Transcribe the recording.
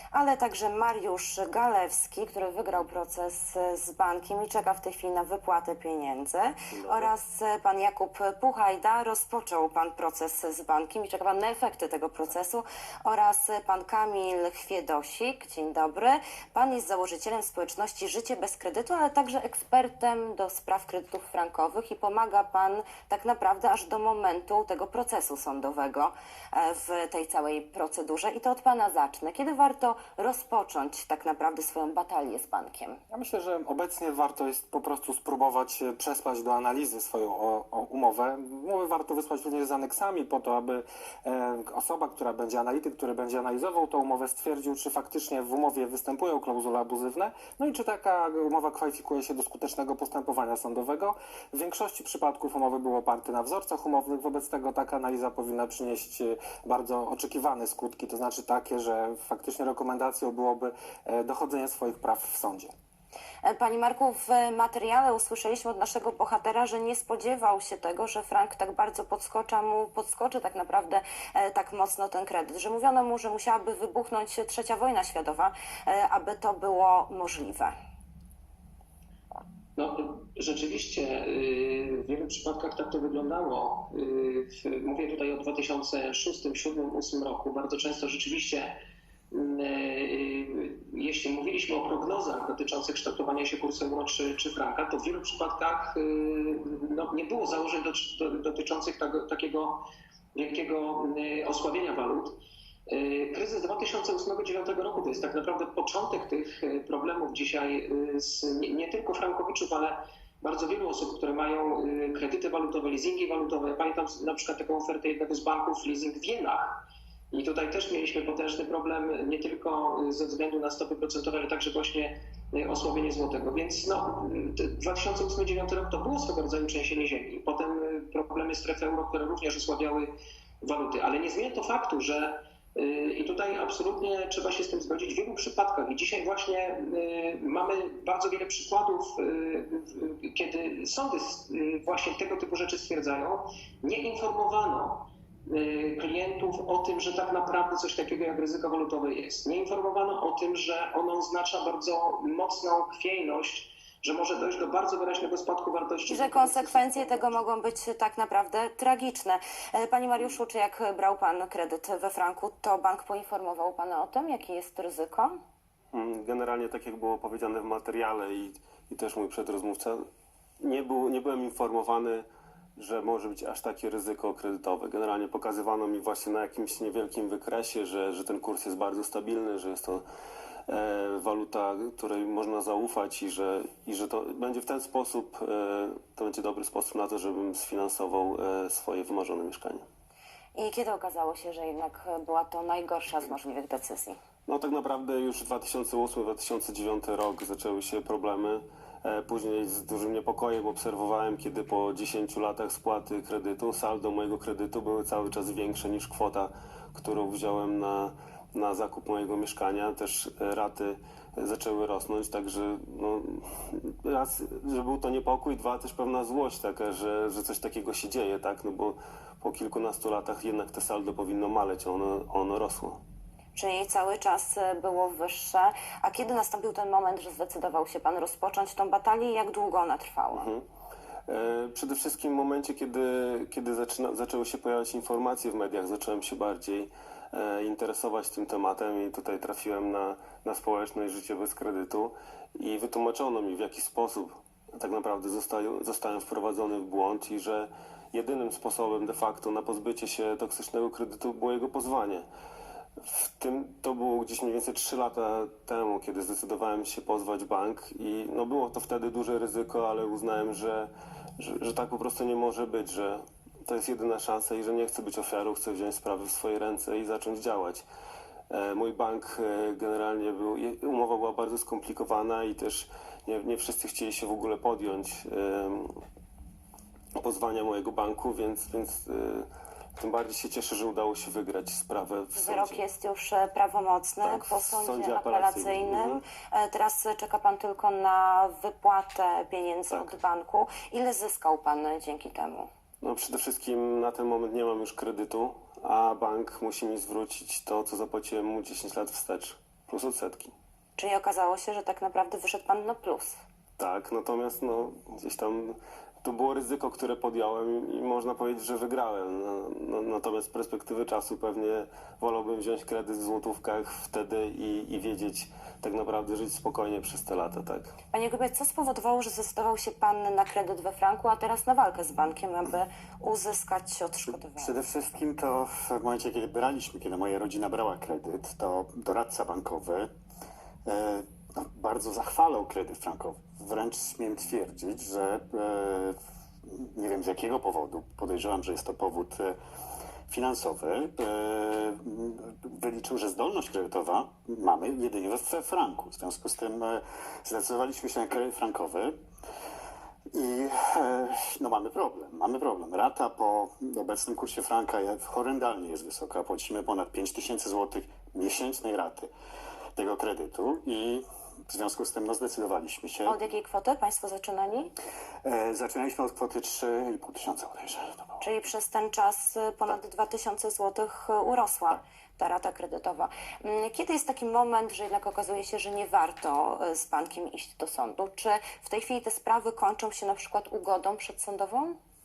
Ale także Mariusz Galewski, który wygrał proces z bankiem i czeka w tej chwili na wypłatę pieniędzy. Oraz e, pan Jakub Puchajda. Rozpoczął pan proces z bankiem i czeka pan na efekty tego procesu. Oraz e, pan Kamil Chwiedosik. Dzień dobry. Pan jest założycielem społeczności Życie bez kredytu, ale także ekspertem do spraw kredytów frankowych i pomaga pan tak naprawdę aż do momentu tego procesu sądowego e, w tej całej procedurze. I to od pana zacznę. Kiedy warto rozpocząć tak naprawdę swoją batalię z bankiem? Ja myślę, że obecnie warto jest po prostu spróbować e, przesłać do analizy swoją o, o umowę. Umowę warto wysłać również z aneksami po to, aby e, osoba, która będzie analityk, który będzie analizował tą umowę, stwierdził, czy faktycznie w umowie występują klauzule abuzywne, no i czy taka umowa kwalifikuje się do skutecznego postępowania sądowego. W większości przypadków umowy były oparte na wzorcach umownych, wobec tego taka analiza powinna przynieść e, bardzo oczekiwane skutki, to znaczy takie, że faktycznie rekomendacją byłoby e, dochodzenie swoich praw w sądzie. E, Pani Marku, w materiale usłyszeliśmy od naszego bohatera, że nie spodziewał się tego, że Frank tak bardzo podskocza mu, podskoczy tak naprawdę e, tak mocno ten kredyt, że mówiono mu, że musiałaby wybuchnąć trzecia wojna światowa, aby to było możliwe. No, rzeczywiście y, w wielu przypadkach tak to wyglądało. Y, Mówię tutaj o 2006, 2007, 2008 roku. Bardzo często rzeczywiście, y, jeśli mówiliśmy o prognozach dotyczących kształtowania się kursu euro czy, czy franka, to w wielu przypadkach no, nie było założeń do, do, dotyczących tego, takiego wielkiego osłabienia walut. Kryzys 2008-2009 roku to jest tak naprawdę początek tych problemów dzisiaj z nie, nie tylko frankowiczów, ale bardzo wielu osób, które mają y, kredyty walutowe, leasingi walutowe. Pamiętam na przykład taką ofertę jednego z banków, leasing w jenach. I tutaj też mieliśmy potężny problem nie tylko y, ze względu na stopy procentowe, ale także właśnie y, osłabienie złotego. Więc no, y, 2008-2009 rok to było swego rodzaju trzęsienie ziemi. Potem problemy strefy euro, które również osłabiały waluty. Ale nie zmienia to faktu, że I tutaj absolutnie trzeba się z tym zgodzić w wielu przypadkach. I dzisiaj właśnie y, mamy bardzo wiele przykładów, y, y, kiedy sądy y, właśnie tego typu rzeczy stwierdzają. Nie informowano y, klientów o tym, że tak naprawdę coś takiego jak ryzyko walutowe jest. Nie informowano o tym, że ono oznacza bardzo mocną chwiejność, że może dojść do bardzo wyraźnego spadku wartości. I że konsekwencje tego mogą być tak naprawdę tragiczne. E, Panie Mariuszu, czy jak brał Pan kredyt we franku, to bank poinformował Pana o tym, jakie jest ryzyko? Mm, Generalnie tak jak było powiedziane w materiale i, i też mój przedrozmówca, nie, był, nie byłem informowany, że może być aż takie ryzyko kredytowe. Generalnie pokazywano mi właśnie na jakimś niewielkim wykresie, że, że ten kurs jest bardzo stabilny, że jest to waluta, której można zaufać i że, i że to będzie w ten sposób, e, to będzie dobry sposób na to, żebym sfinansował e, swoje wymarzone mieszkanie. I kiedy okazało się, że jednak była to najgorsza z możliwych decyzji? No tak naprawdę już 2008-2009 rok zaczęły się problemy. E, Później z dużym niepokojem obserwowałem, kiedy po 10 latach spłaty kredytu, saldo mojego kredytu były cały czas większe niż kwota, którą wziąłem na, na zakup mojego mieszkania. Też e, raty zaczęły rosnąć, także no, raz, że był to niepokój, dwa też pewna złość taka, że, że coś takiego się dzieje, tak, no bo po kilkunastu latach jednak te saldo powinno maleć, ono, ono rosło. Czyli cały czas e, było wyższe. A kiedy nastąpił ten moment, że zdecydował się Pan rozpocząć tą batalię i jak długo ona trwała? E, Przede wszystkim w momencie, kiedy, kiedy zaczyna, zaczęły się pojawiać informacje w mediach, zacząłem się bardziej interesować tym tematem i tutaj trafiłem na, na społeczność Życie bez kredytu i wytłumaczono mi, w jaki sposób tak naprawdę zostają, zostałem wprowadzony w błąd i że jedynym sposobem de facto na pozbycie się toksycznego kredytu było jego pozwanie. W tym to było gdzieś mniej więcej 3 lata temu, kiedy zdecydowałem się pozwać bank i no było to wtedy duże ryzyko, ale uznałem, że, że, że tak po prostu nie może być, że to jest jedyna szansa i że nie chcę być ofiarą, chcę wziąć sprawy w swoje ręce i zacząć działać. E, Mój bank e, generalnie był, umowa była bardzo skomplikowana i też nie, nie wszyscy chcieli się w ogóle podjąć pozwania mojego banku, więc, więc e, tym bardziej się cieszę, że udało się wygrać sprawę w Wyrok sądzie. jest już prawomocny Tak, po sądzie, sądzie apelacyjnym. apelacyjnym. E, Teraz czeka Pan tylko na wypłatę pieniędzy Tak. od banku. Ile zyskał Pan dzięki temu? No przede wszystkim na ten moment nie mam już kredytu, a bank musi mi zwrócić to, co zapłaciłem mu 10 lat wstecz, plus odsetki. Czyli okazało się, że tak naprawdę wyszedł Pan na plus. Tak, natomiast no, gdzieś tam to było ryzyko, które podjąłem i można powiedzieć, że wygrałem. No, no, natomiast z perspektywy czasu pewnie wolałbym wziąć kredyt w złotówkach wtedy i, i wiedzieć, tak naprawdę żyć spokojnie przez te lata, tak. Panie Jakubie, co spowodowało, że zdecydował się Pan na kredyt we franku, a teraz na walkę z bankiem, aby uzyskać odszkodowanie? Przede wszystkim to w momencie, kiedy braliśmy, kiedy moja rodzina brała kredyt, to doradca bankowy e, no, bardzo zachwalał kredyt frankowy. Wręcz śmiem twierdzić, że e, nie wiem z jakiego powodu, podejrzewam, że jest to powód e, finansowy, e, wyliczył, że zdolność kredytowa mamy jedynie we, franku. W związku z tym e, zdecydowaliśmy się na kredyt frankowy. I e, no mamy problem, mamy problem. Rata po obecnym kursie franka horrendalnie jest wysoka. Płacimy ponad 5 tysięcy złotych miesięcznej raty tego kredytu i w związku z tym no, zdecydowaliśmy się. Od jakiej kwoty Państwo zaczynali? E, zaczynaliśmy od kwoty 3,5 tysiąca bodajże. To było. Czyli przez ten czas y, ponad 2000 zł urosła ta rata kredytowa. Mm, Kiedy jest taki moment, że jednak okazuje się, że nie warto y, z bankiem iść do sądu? Czy w tej chwili te sprawy kończą się na przykład ugodą przedsądową?